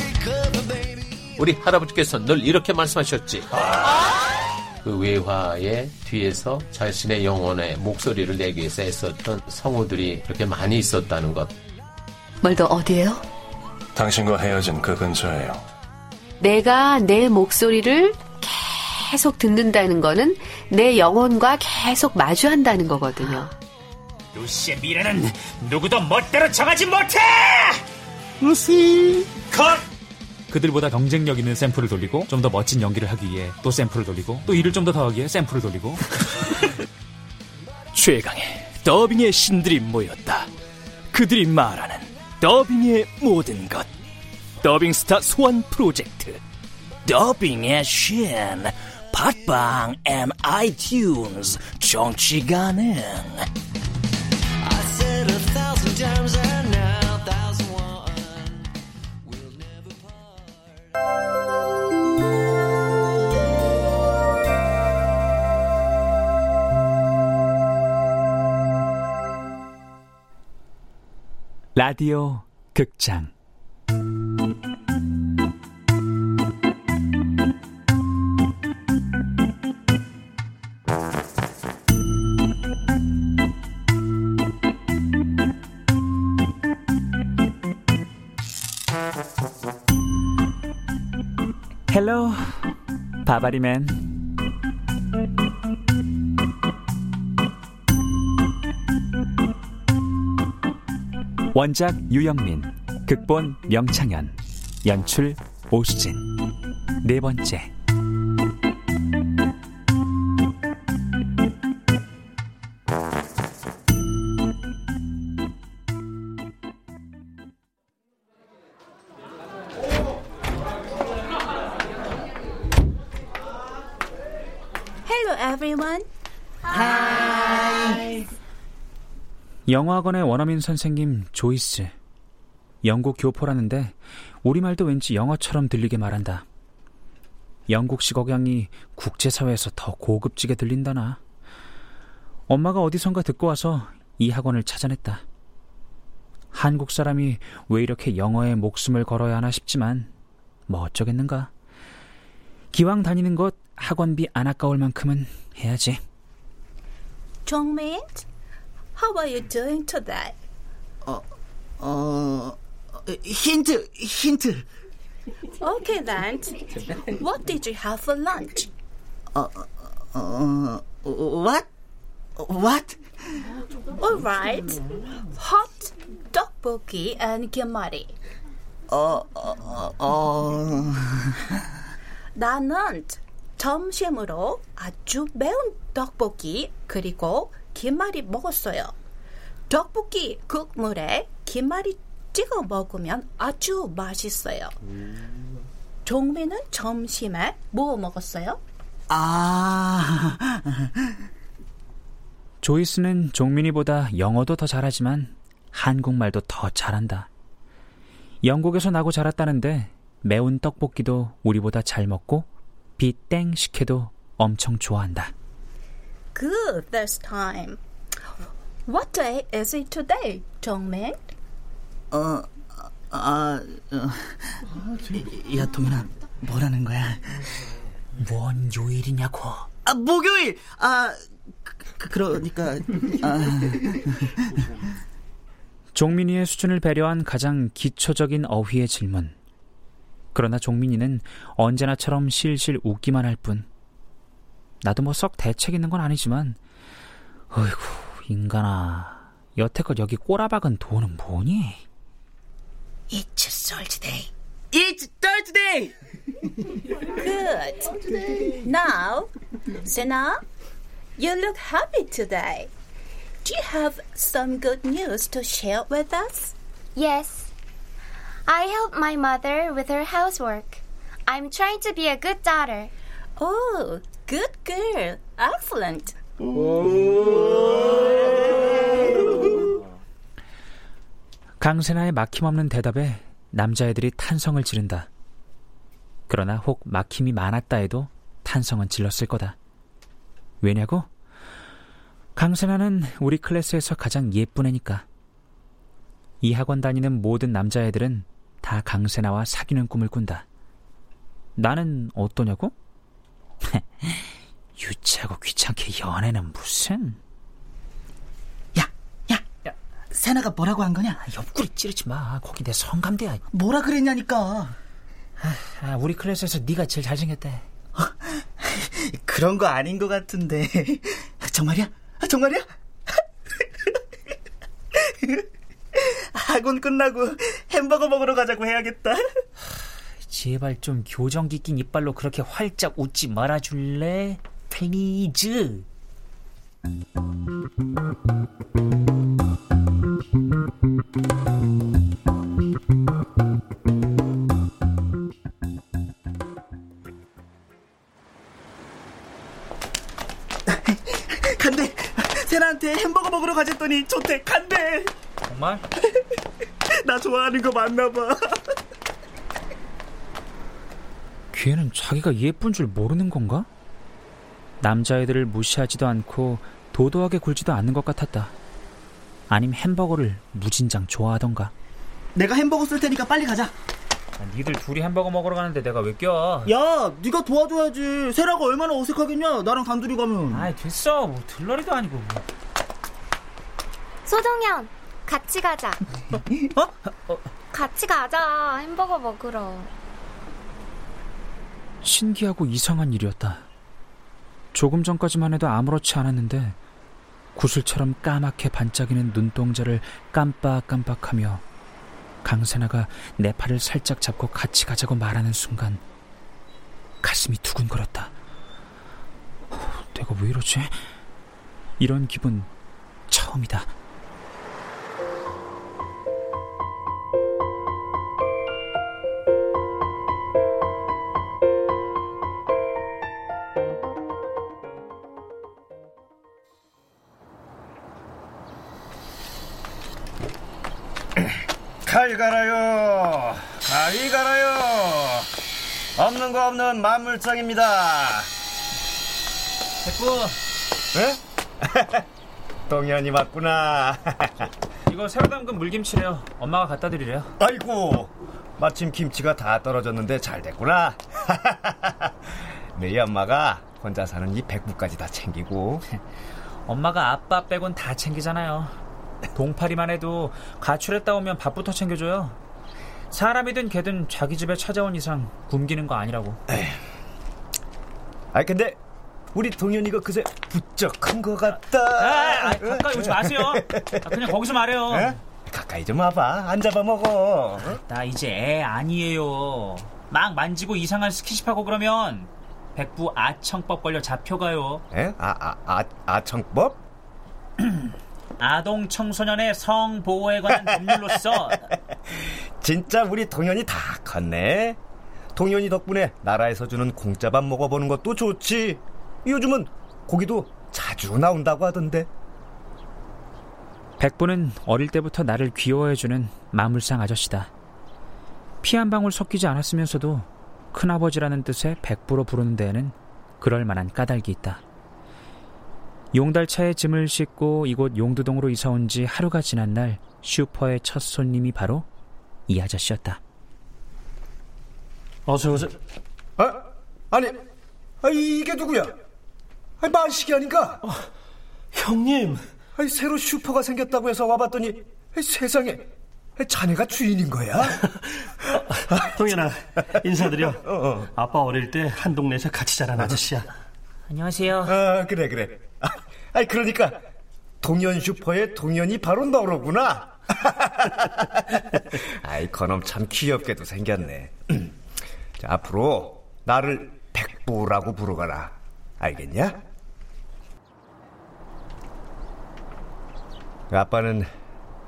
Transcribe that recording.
우리 할아버지께서 늘 이렇게 말씀하셨지. 그 외화의 뒤에서 자신의 영혼의 목소리를 내기 위해서 애썼던 성우들이 그렇게 많이 있었다는 것. 멀더 어디에요? 당신과 헤어진 그 근처에요. 내가 내 목소리를 계속 듣는다는 거는 내 영혼과 계속 마주한다는 거거든요. 루시의 미래는 누구도 멋대로 정하지 못해! 루시 컷! 그들보다 경쟁력 있는 샘플을 돌리고 좀 더 멋진 연기를 하기 위해 또 샘플을 돌리고 또 일을 좀 더 더하기 위해 샘플을 돌리고 최강의 더빙의 신들이 모였다. 그들이 말하는 더빙의 모든 것. 더빙 스타 소환 프로젝트. 더빙의 신. 팟빵 앤 아이튠즈 정치 가능. 라디오 극장 바바리맨 원작 유영민 극본 명창현 연출 오수진. 네 번째 영어학원의 원어민 선생님 조이스. 영국 교포라는데 우리말도 왠지 영어처럼 들리게 말한다. 영국식 억양이 국제사회에서 더 고급지게 들린다나. 엄마가 어디선가 듣고 와서 이 학원을 찾아냈다. 한국 사람이 왜 이렇게 영어에 목숨을 걸어야 하나 싶지만 뭐 어쩌겠는가. 기왕 다니는 것 학원비 안 아까울 만큼은 해야지. Jongmin, How are you doing today? Uh, uh, hint, hint. Okay, then. What did you have for lunch? Uh, uh, what? What? All right. Hot tteokbokki and kimari. 어, 어, 어. 나는 점심으로 아주 매운 떡볶이 그리고 김말이 먹었어요. 떡볶이 국물에 김말이 찍어 먹으면 아주 맛있어요. 종민은 점심에 뭐 먹었어요? 아, 조이스는 종민이보다 영어도 더 잘하지만 한국말도 더 잘한다. 영국에서 나고 자랐다는데 매운 떡볶이도 우리보다 잘 먹고 비땡 식혜도 엄청 좋아한다. Good this time. What day is it today, 종민? 어, 아, 어, 야, 동현아, 뭐라는 거야? 뭔 요일이냐고. 아, 목요일! 아, 그, 그러니까, 아, 종민이의 수준을 배려한 가장 기초적인 어휘의 질문. 그러나 종민이는 언제나처럼 실실 웃기만 할 뿐. 나도 뭐 썩 대책 있는 건 아니지만, 어이구, 인간아. 여태껏 여기 꼬라박은 돈은 뭐니? It's Thursday. It's Thursday! Good. Now, Sena, you look happy today. Do you have some good news to share with us? Yes. I help my mother with her housework. I'm trying to be a good daughter. Oh, good girl. Excellent. 강세나의 막힘없는 대답에 남자애들이 탄성을 지른다. 그러나 혹 막힘이 많았다 해도 탄성은 질렀을 거다. 왜냐고? 강세나는 우리 클래스에서 가장 예쁜 애니까. 이 학원 다니는 모든 남자애들은 다 강세나와 사귀는 꿈을 꾼다. 나는 어떠냐고? 유치하고 귀찮게 연애는 무슨? 야, 야, 야, 세나가 뭐라고 한 거냐? 옆구리 찌르지 마. 거기 내 성감대야. 뭐라 그랬냐니까. 아, 우리 클래스에서 네가 제일 잘생겼대. 그런 거 아닌 것 같은데. 정말이야? 정말이야? 학원 끝나고 햄버거 먹으러 가자고 해야겠다. 제발 좀 교정기 낀 이빨로 그렇게 활짝 웃지 말아줄래? 플리즈. 간대. 세나한테 햄버거 먹으러 가졌더니 좋대. 간대. 정말? 나 좋아하는 거 맞나 봐. 걔는 자기가 예쁜 줄 모르는 건가? 남자애들을 무시하지도 않고 도도하게 굴지도 않는 것 같았다. 아님 햄버거를 무진장 좋아하던가. 내가 햄버거 쓸 테니까 빨리 가자. 아, 니들 둘이 햄버거 먹으러 가는데 내가 왜 껴? 야, 네가 도와줘야지. 세라가 얼마나 어색하겠냐? 나랑 단둘이 가면. 아이 됐어. 뭐 들러리도 아니고. 뭐. 소동현, 같이 가자. 어? 같이 가자. 햄버거 먹으러. 신기하고 이상한 일이었다. 조금 전까지만 해도 아무렇지 않았는데 구슬처럼 까맣게 반짝이는 눈동자를 깜빡깜빡하며 강세나가 내 팔을 살짝 잡고 같이 가자고 말하는 순간 가슴이 두근거렸다. 어, 내가 왜 이러지? 이런 기분 처음이다. 칼 갈아요. 가위 갈아요. 없는 거 없는 만물장입니다. 백부 에? 동현이 맞구나. 이거 새로 담근 물김치래요. 엄마가 갖다 드리래요. 아이고, 마침 김치가 다 떨어졌는데 잘 됐구나. 너희 엄마가 혼자 사는 이 백부까지 다 챙기고. 엄마가 아빠 빼곤 다 챙기잖아요. 동파리만 해도 가출했다 오면 밥부터 챙겨줘요. 사람이든 개든 자기 집에 찾아온 이상 굶기는 거 아니라고. 아 근데 우리 동현이가 그새 부쩍 큰것 같다. 아, 아, 가까이 오지 마세요. 아, 그냥 거기서 말해요. 에? 가까이 좀 와봐. 앉아봐 먹어. 어? 나 이제 애 아니에요. 막 만지고 이상한 스킨십하고 그러면 백부 아청법 걸려 잡혀가요. 에? 아, 아, 아, 아청법? 아동 청소년의 성 보호에 관한 법률로서 진짜 우리 동현이 다 컸네. 동현이 덕분에 나라에서 주는 공짜밥 먹어보는 것도 좋지. 요즘은 고기도 자주 나온다고 하던데. 백부는 어릴 때부터 나를 귀여워해주는 마물상 아저씨다. 피 한 방울 섞이지 않았으면서도 큰아버지라는 뜻의 백부로 부르는 데에는 그럴 만한 까닭이 있다. 용달차에 짐을 싣고 이곳 용두동으로 이사 온 지 하루가 지난 날 슈퍼의 첫 손님이 바로 이 아저씨였다. 어서 오세요. 아, 아니, 아, 이게 누구야? 아, 만식이 아닌가? 어, 형님. 아니, 새로 슈퍼가 생겼다고 해서 와봤더니 아니, 세상에 자네가 주인인 거야? 동현아, 인사드려. 어, 어. 아빠 어릴 때 한 동네에서 같이 자란 아저씨야. 안녕하세요. 아, 그래, 그래. 아, 니 그러니까 동현 슈퍼의 동현이 바로 너로구나. 아이, 그놈 참 귀엽게도 생겼네. 자, 앞으로 나를 백부라고 부르거라. 알겠냐? 아빠는